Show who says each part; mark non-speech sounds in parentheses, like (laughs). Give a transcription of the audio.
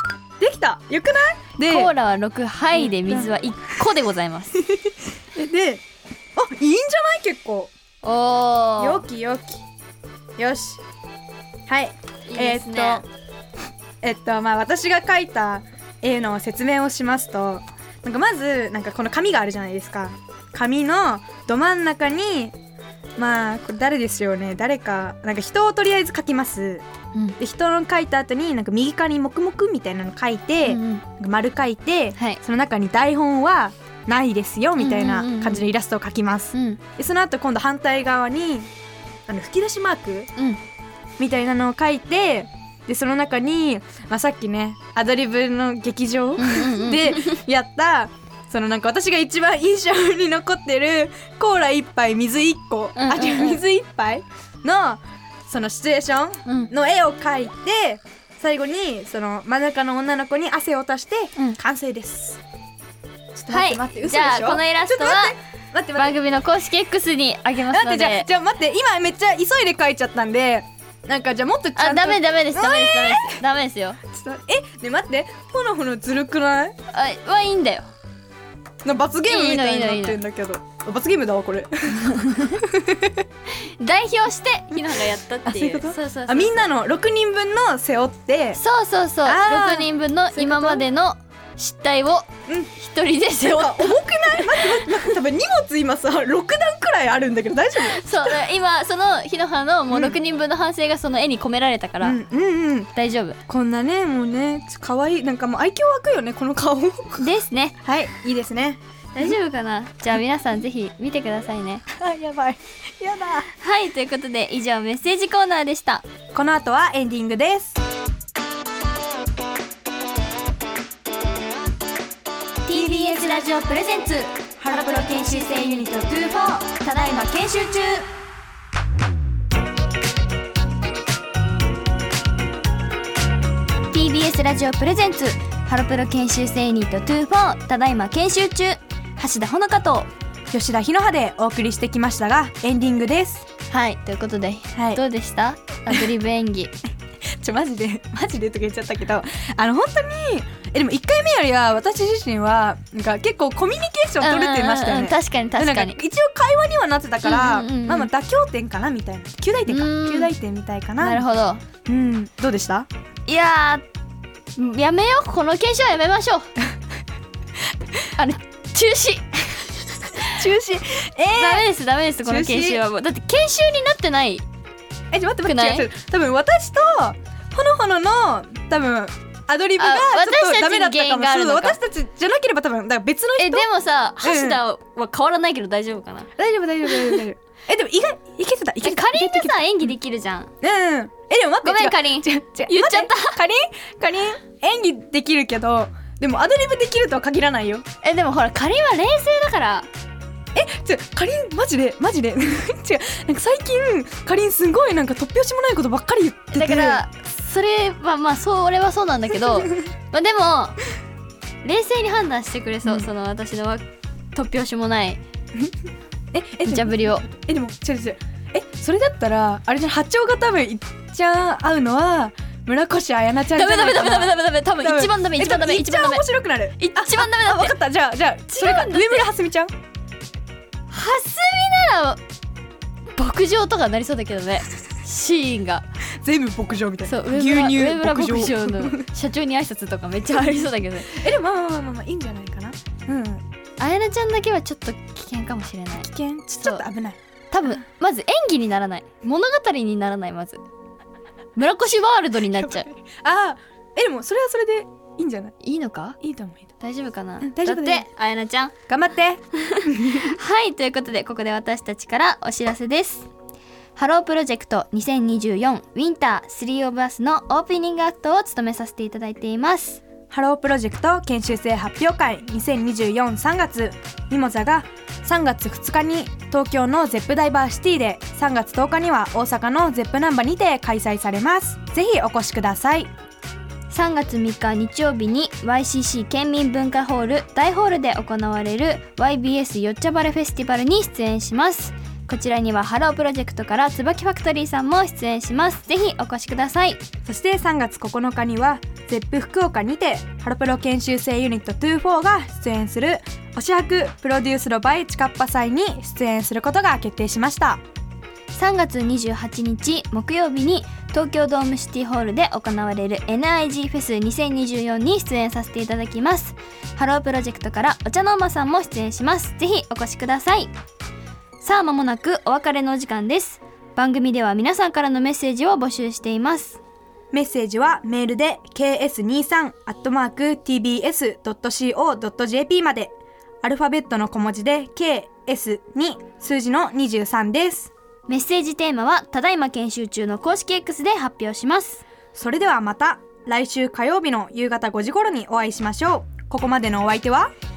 Speaker 1: できたよくないで
Speaker 2: コーラは6杯で水は1個でございます。
Speaker 1: であいいんじゃない結構
Speaker 2: おお。
Speaker 1: よきよきよしはい
Speaker 2: いいですね
Speaker 1: えっとえっとまあ私が書いた絵の説明をしますとなんかまずなんかこの紙があるじゃないですか紙のど真ん中にまあこれ誰ですよね誰かなんか人をとりあえず書きます、
Speaker 2: うん
Speaker 1: で人の書いた後になんか右側に黙々みたいなの書いて、
Speaker 2: うんうん
Speaker 1: なんか丸書いて、
Speaker 2: はい
Speaker 1: その中に台本はないですよみたいな
Speaker 2: うんうんうんうん
Speaker 1: 感じのイラストを描きます、
Speaker 2: うん
Speaker 1: でその後今度反対側にあの吹き出しマーク
Speaker 2: うん
Speaker 1: みたいなのを書いてでその中に、まあ、さっきねアドリブの劇場
Speaker 2: うんうん
Speaker 1: でやったそのなんか私が一番印象に残ってるコーラ一杯水一個、
Speaker 2: うんうんうん
Speaker 1: あ違う水一杯のそのシチュエーション
Speaker 2: うん
Speaker 1: の絵を描いて最後にその真ん中の女の子に汗を足して
Speaker 2: うん
Speaker 1: 完成です、ちょっと
Speaker 2: はい
Speaker 1: 待って待って、
Speaker 2: じゃあこのイラストは
Speaker 1: 待って待
Speaker 2: 番
Speaker 1: って
Speaker 2: 組の公式 X にあげます
Speaker 1: 待っ
Speaker 2: の
Speaker 1: てじゃあ
Speaker 2: で
Speaker 1: じゃあ待って今めっちゃ急いで描いちゃったんでなんかじゃあもっとちゃ
Speaker 2: あ
Speaker 1: んと
Speaker 2: ダメダメです
Speaker 1: うえー
Speaker 2: ダメですダメですダメですよ
Speaker 1: ちょっとえね待ってほのほのずるくない
Speaker 2: あはいいんだよ
Speaker 1: な罰ゲームみたいになってんだけどあ罰ゲームだわこれ
Speaker 2: 代表してひながやったっていう
Speaker 1: (laughs) あそういうこと
Speaker 2: そうそうそ
Speaker 1: あ
Speaker 2: う
Speaker 1: みんなの6人分の背負って
Speaker 2: そうそうそう
Speaker 1: あー
Speaker 2: 6人分の今までの失態を
Speaker 1: うん
Speaker 2: 一人で背負っ
Speaker 1: あ重くない待って待って待って多分荷物今さ6段くらいあるんだけど大丈
Speaker 2: (laughs)
Speaker 1: 夫
Speaker 2: そうだから今その日の葉のもう6人分の反省がその絵に込められたから、
Speaker 1: うんうんうん
Speaker 2: 大丈夫
Speaker 1: こんなねもうねちょ可愛いなんかもう愛嬌湧くよねこの顔
Speaker 2: ですね
Speaker 1: (laughs) はいいいですね
Speaker 2: 大丈夫かな (laughs) じゃあ皆さんぜひ見てください (laughs) ね
Speaker 1: あやばいやだ
Speaker 2: はいということで以上メッセージコーナーでした
Speaker 1: この後はエンディングです
Speaker 2: TBS ラジオプレゼンツハロプロ研修生ユニット24ただいま研修中ラジオプレゼンツハロプロ研修生ユニット24ただいま研修中橋田ほのかと
Speaker 1: 吉田ひのはでお送りしてきましたがエンディングです
Speaker 2: はいということで、
Speaker 1: はい
Speaker 2: どうでしたアドリブ演 (laughs) 技
Speaker 1: ちょマジで (laughs) マジでとか言っちゃったけどあの本当にえでも1回目よりは私自身はなんか結構コミュニケーション取れてましたよ
Speaker 2: うんうんうん
Speaker 1: ね
Speaker 2: 確かに確か
Speaker 1: な
Speaker 2: に
Speaker 1: ん一応会話にはなってたから、
Speaker 2: うんうんうんうん
Speaker 1: まあまあ妥協点かなみたいな旧大点か
Speaker 2: うん
Speaker 1: 旧大点みたいかな
Speaker 2: なるほど
Speaker 1: うんどうでした
Speaker 2: いやーやめようこの研修はやめま
Speaker 1: (laughs)
Speaker 2: しょうあの中止
Speaker 1: 中止えー
Speaker 2: ダメですダメですこの研修はもうだって研修になってない
Speaker 1: えちょ待って
Speaker 2: くな
Speaker 1: 待
Speaker 2: い
Speaker 1: って違う違う多分私とほのほのの多分アドリブが
Speaker 2: あ
Speaker 1: ちょっ
Speaker 2: 私たちに
Speaker 1: とダメだった
Speaker 2: 原
Speaker 1: か
Speaker 2: 因
Speaker 1: も
Speaker 2: がある
Speaker 1: そう
Speaker 2: のか
Speaker 1: 私たちじゃなければ多分だから別の
Speaker 2: え
Speaker 1: 人
Speaker 2: でもさ
Speaker 1: うん
Speaker 2: 橋田は変わらないけど大丈夫かな、
Speaker 1: 大丈夫大丈夫大丈夫大丈夫えでも意外いけてたいけ
Speaker 2: え
Speaker 1: てた
Speaker 2: かりん
Speaker 1: いけ
Speaker 2: っててさ演技できるじゃん
Speaker 1: たうんうんえでも待
Speaker 2: ご
Speaker 1: って
Speaker 2: め
Speaker 1: 違
Speaker 2: ん
Speaker 1: う
Speaker 2: かりん
Speaker 1: 違う違
Speaker 2: 言っ
Speaker 1: う
Speaker 2: ちゃっ
Speaker 1: かりんかりん演技できるけどでもアドリブできるとは限らないよ
Speaker 2: たえでもほらかりんは冷静だから
Speaker 1: 違うかりんマジでマジで (laughs) 違うなんか最近かりんすごいなんか突拍子もないことばっかり言ってて
Speaker 2: だからそれはまあそれはそうなんだけ
Speaker 1: (laughs)
Speaker 2: どまあでも冷静に判断してくれそう、
Speaker 1: うん
Speaker 2: その私のわ突拍子もない
Speaker 1: ええ
Speaker 2: 無茶ぶりを
Speaker 1: えでも違う違うえそれだったらあれじゃん波長が多分いっちゃん合うのは村越彩菜ちゃんじ
Speaker 2: ダ
Speaker 1: ゃな
Speaker 2: メ
Speaker 1: い
Speaker 2: ダメダメダメダ
Speaker 1: メ
Speaker 2: メダメ多分一番ダメ一番ダメ一番ダメ
Speaker 1: 面白くなる
Speaker 2: 一番ダメだ
Speaker 1: あ
Speaker 2: って
Speaker 1: 分かったじゃあじゃあそれか
Speaker 2: 違うんだって
Speaker 1: 上村はすみちゃん
Speaker 2: はすみなら牧場とかなりそうだけどねシーンが
Speaker 1: 全部牧場みたい
Speaker 2: そ
Speaker 1: な
Speaker 2: う上村上村
Speaker 1: 牛
Speaker 2: 牧
Speaker 1: 乳牧
Speaker 2: 場
Speaker 1: 場
Speaker 2: の社長に挨拶とかめっちゃありそうだけどね
Speaker 1: (laughs) えでもまあまあまあまあいいんじゃないかなうん危
Speaker 2: あやなちゃんだけはちょっと危険かもしれない
Speaker 1: 険ちょちょっと危ない
Speaker 2: 多分まず演技にならない物語にならないまず村越ワールドになっちゃう
Speaker 1: あーえでもそれはそれでいいんじゃない
Speaker 2: いいのか
Speaker 1: いいと思ういいと思
Speaker 2: 大丈夫かな
Speaker 1: うん大丈夫だ
Speaker 2: だっ
Speaker 1: よ
Speaker 2: てあやなちゃん
Speaker 1: う頑張って
Speaker 2: はいということでここで私たちからお知らせですハロープロジェクト2024ウィンター3オブアスのオープニングアクトを務めさせていただいています
Speaker 1: ハロープロジェクト研修生発表会20243月ミモザが3月2日に東京のゼップダイバーシティで3月10日には大阪のゼップナンバにて開催されますぜひお越しください
Speaker 2: 3月3日日曜日に YCC 県民文化ホール大ホールで行われる YBS よっちゃばれフェスティバルに出演しますこちらにはハロープロジェクトから椿ファクトリーさんも出演しますぜひお越しください
Speaker 1: そして3月9日にはゼップ福岡にてハロプロ研修生ユニット24が出演する「推し博プロデュースロバイチカッパ祭」に出演することが決定しました
Speaker 2: 3月28日木曜日に東京ドームシティホールで行われる NIG フェス2024に出演させていただきますハロープロジェクトからお茶の間さんも出演しますぜひお越しくださいさあ間もなくお別れのお時間です番組では皆さんからのメッセージを募集しています
Speaker 1: メッセージはメールで ks23-tbs.co.jp まで。アルファベットの小文字で ks2 数字の23です。
Speaker 2: メッセージテーマはただいま研修中の公式 X で発表します
Speaker 1: それではまた来週火曜日の夕方5時頃にお会いしましょう。ここまでのお相手は